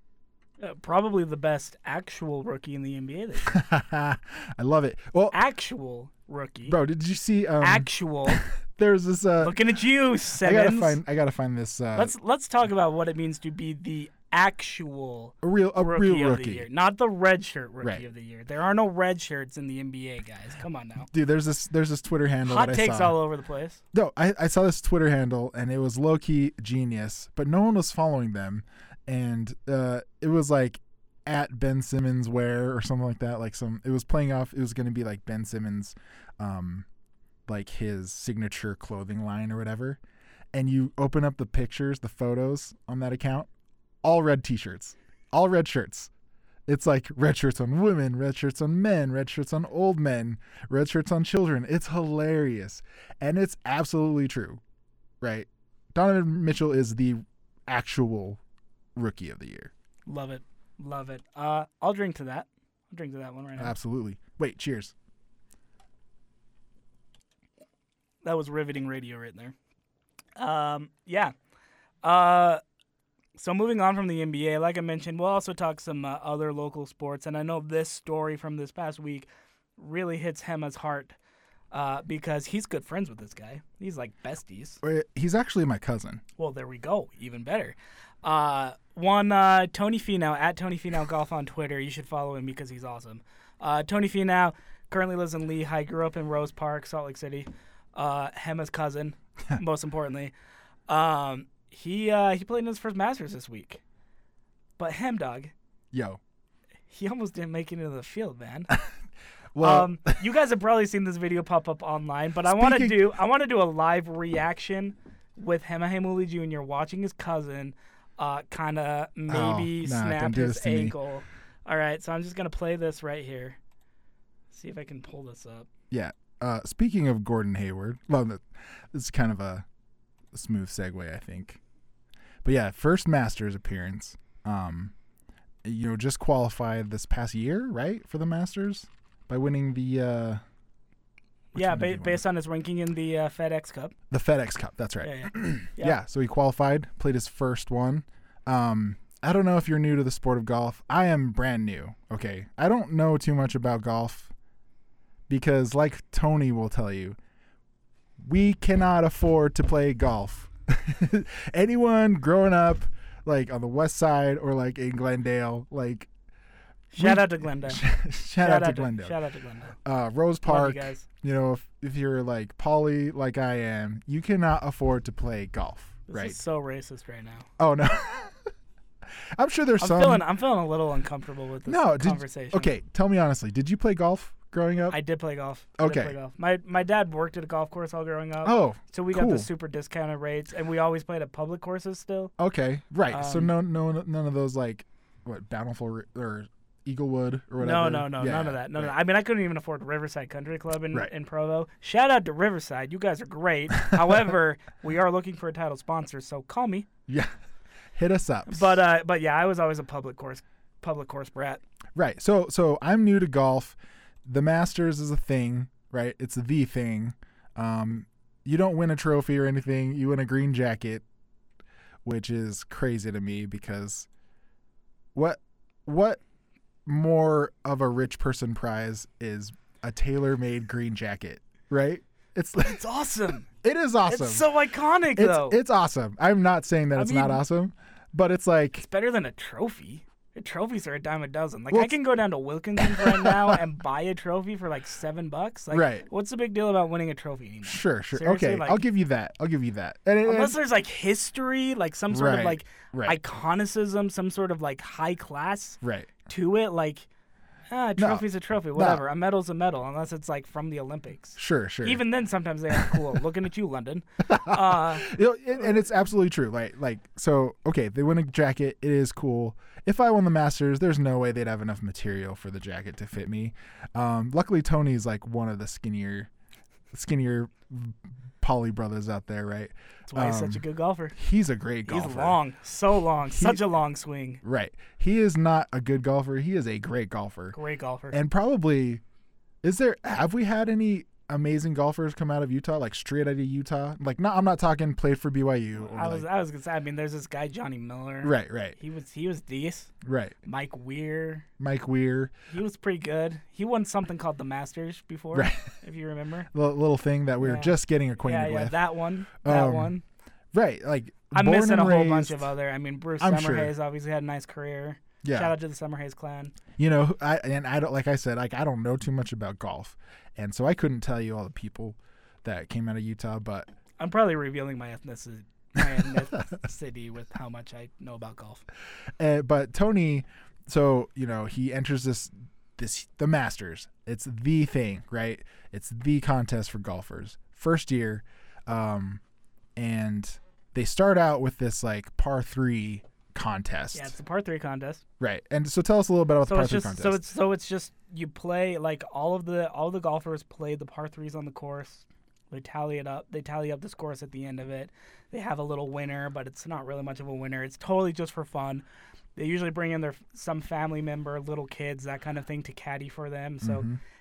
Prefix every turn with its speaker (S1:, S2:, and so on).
S1: Uh, probably the best actual rookie in the NBA this year.
S2: I love it. Well,
S1: actual rookie.
S2: bro, did you see? Um,
S1: Actual.
S2: there's this. Uh,
S1: Looking at you,
S2: I gotta
S1: Simmons.
S2: find. I gotta find this. Uh,
S1: let's let's talk about what it means to be the actual
S2: a real, a
S1: rookie
S2: real
S1: of the year,
S2: rookie.
S1: not the red shirt rookie
S2: Right.
S1: of the year. There are no red shirts in the NBA, guys. Come on now.
S2: Dude, there's this. There's this Twitter handle
S1: Hot
S2: that I
S1: takes
S2: saw.
S1: all over the place.
S2: No, I, I saw this Twitter handle and it was low key genius, but no one was following them. And uh, it was like at Ben Simmons wear or something like that. Like some, it was playing off. It was going to be like Ben Simmons, um, like his signature clothing line or whatever. And you open up the pictures, the photos on that account, all red t shirts, all red shirts. It's like red shirts on women, red shirts on men, red shirts on old men, red shirts on children. It's hilarious. And it's absolutely true, right? Donovan Mitchell is the actual rookie of the year.
S1: Love it. Love it. Uh, I'll drink to that. I'll drink to that one right now.
S2: Absolutely. Wait, cheers.
S1: that was riveting radio right there. Um, yeah. Uh, so moving on from the NBA, like I mentioned, we'll also talk some uh, other local sports, and I know this story from this past week really hits Hema's heart uh, because he's good friends with this guy. He's like besties.
S2: Uh, He's actually my cousin.
S1: Well, there we go. Even better. Uh, one uh, Tony Finau at Tony Finau Golf on Twitter. You should follow him because he's awesome. Uh, Tony Finau currently lives in Lehigh. Grew up in Rose Park, Salt Lake City. Uh, Hema's cousin, most importantly. Um, he uh, he played in his first Masters this week, but Hem Dog,
S2: Yo.
S1: he almost didn't make it into the field, man.
S2: Well,
S1: um, you guys have probably seen this video pop up online, but I want to
S2: Speaking-
S1: do I want to do a live reaction with Hema Hamuli Jr. watching his cousin, uh, kind of maybe
S2: Oh, nah, don't
S1: snap
S2: do
S1: his
S2: this to me.
S1: ankle. All right, so I'm just gonna play this right here. See if I can pull this up.
S2: yeah. Uh, speaking of Gordon Hayward, well, that- this is kind of a smooth segue, I think. But yeah, first Masters appearance. Um, you know, just qualified this past year, right, for the Masters by winning the uh, Which
S1: yeah,
S2: one did
S1: ba-
S2: he win?
S1: based on his ranking in the uh, FedEx Cup.
S2: the FedEx Cup. That's right.
S1: Yeah, Yeah.
S2: yeah. so he qualified, played his first one. Um, I don't know if you're new to the sport of golf. I am brand new. Okay. I don't know too much about golf because, like Tony will tell you, we cannot afford to play golf. Anyone growing up, like on the west side or like in Glendale, like
S1: Shout out to Glendale. Shout,
S2: shout, out, to Glendale,
S1: Shout out to Glendale.
S2: uh,
S1: Love
S2: Rose
S1: you
S2: Park,
S1: guys.
S2: you know, if, if you're like Polly, like I am, you cannot afford to play golf,
S1: This
S2: right?
S1: is so racist right now.
S2: Oh no. I'm sure there's
S1: I'm
S2: some.
S1: feeling I'm feeling a little uncomfortable with this
S2: um, no, did-
S1: conversation.
S2: okay, tell me honestly, did you play golf growing up?
S1: I did play golf. I did
S2: Okay.
S1: play golf. My my dad worked at a golf course all growing up.
S2: oh,
S1: So we got
S2: cool.
S1: the super discounted rates, and we always played at public courses still.
S2: Oh, okay, right. so
S1: um,
S2: no, no, none of those like what Bountiful Ri- or Eaglewood or
S1: No,
S2: whatever.
S1: no, no,
S2: Yeah,
S1: none of that. No, no.
S2: right.
S1: I mean, I couldn't even afford Riverside Country Club in,
S2: Right.
S1: in Provo. Shout out to Riverside. You guys are great. However, we are looking for a title sponsor, so call me.
S2: Yeah, hit us up.
S1: But uh, but yeah, I was always a public course public course brat.
S2: Right. So so I'm new to golf. The Masters is a thing, right? It's the thing. Um, you don't win a trophy or anything. You win a green jacket, which is crazy to me because what what more of a rich person prize is a tailor-made green jacket, right? It's
S1: It's awesome.
S2: it is awesome.
S1: It's so iconic
S2: it's,
S1: though.
S2: it's awesome. I'm not saying that
S1: I
S2: it's not
S1: mean-
S2: awesome, but it's like
S1: It's better than a trophy. The trophies are a dime a dozen. Like
S2: Well,
S1: I can go down to Wilkinson's right now and buy a trophy for like seven bucks. Like,
S2: Right.
S1: What's the big deal about winning a trophy anymore?
S2: sure, sure.
S1: Seriously,
S2: okay,
S1: like-
S2: I'll give you that. I'll give you that. And, it-
S1: Unless there's like history, like some sort of
S2: Right,
S1: like
S2: right.
S1: iconicism, some sort of like high class
S2: right.
S1: to it. Like, ah, a
S2: No.
S1: trophy's a trophy, whatever. A medal's a medal, unless it's like from the Olympics.
S2: Sure, sure.
S1: Even then, sometimes they aren't cool. Looking at you, London. Uh,
S2: You know, and, and it's absolutely true. Like like so okay, they win a jacket, it is cool. If I won the Masters, there's no way they'd have enough material for the jacket to fit me. Um, luckily Tony's like one of the skinnier skinnier poly brothers out there, right? Um,
S1: that's why he's such a good golfer.
S2: He's a great golfer.
S1: He's long, so long, such a long swing.
S2: Right. He is not a good golfer, he is a great golfer.
S1: Great golfer.
S2: And probably is there have we had any amazing golfers come out of Utah, like straight out of Utah? Like not I'm not talking played for BYU or
S1: I was
S2: like-
S1: I was gonna say. I mean, there's this guy Johnny Miller.
S2: Right, right,
S1: He was he was decent.
S2: right.
S1: Mike Weir.
S2: Mike Weir,
S1: He was pretty good. He won something called the Masters before,
S2: Right.
S1: if you remember.
S2: the little thing that we were
S1: Yeah.
S2: just getting
S1: Yeah,
S2: acquainted
S1: yeah,
S2: with.
S1: that one, that
S2: Um,
S1: one.
S2: right, like
S1: I'm
S2: born
S1: missing
S2: and
S1: a whole bunch
S2: raised-
S1: of uh, other. I mean, Bruce
S2: I'm sure.
S1: Summerhays obviously had a nice career.
S2: Yeah,
S1: Shout out to the Summerhays clan.
S2: you know, who- I and I don't like I said, like I don't know too much about golf, and so I couldn't tell you all the people that came out of Utah, but
S1: I'm probably revealing my ethnicity, my ethnicity with how much I know about golf.
S2: uh, but Tony, so you know, he enters this this the Masters. It's the thing, right? It's the contest for golfers. First year, um, and they start out with this like par three contest,
S1: Yeah, it's the par three contest.
S2: right? And so tell us a little bit about
S1: So
S2: the par
S1: it's
S2: three
S1: just
S2: contest.
S1: so it's so it's just you play like all of the all the golfers play the par threes on the course, They tally it up. They tally up the scores at the end of it. They have a little winner, but it's not really much of a winner. It's totally just for fun. They usually bring in their some family member, little kids, that kind of thing, to caddy for them. So
S2: Mm-hmm.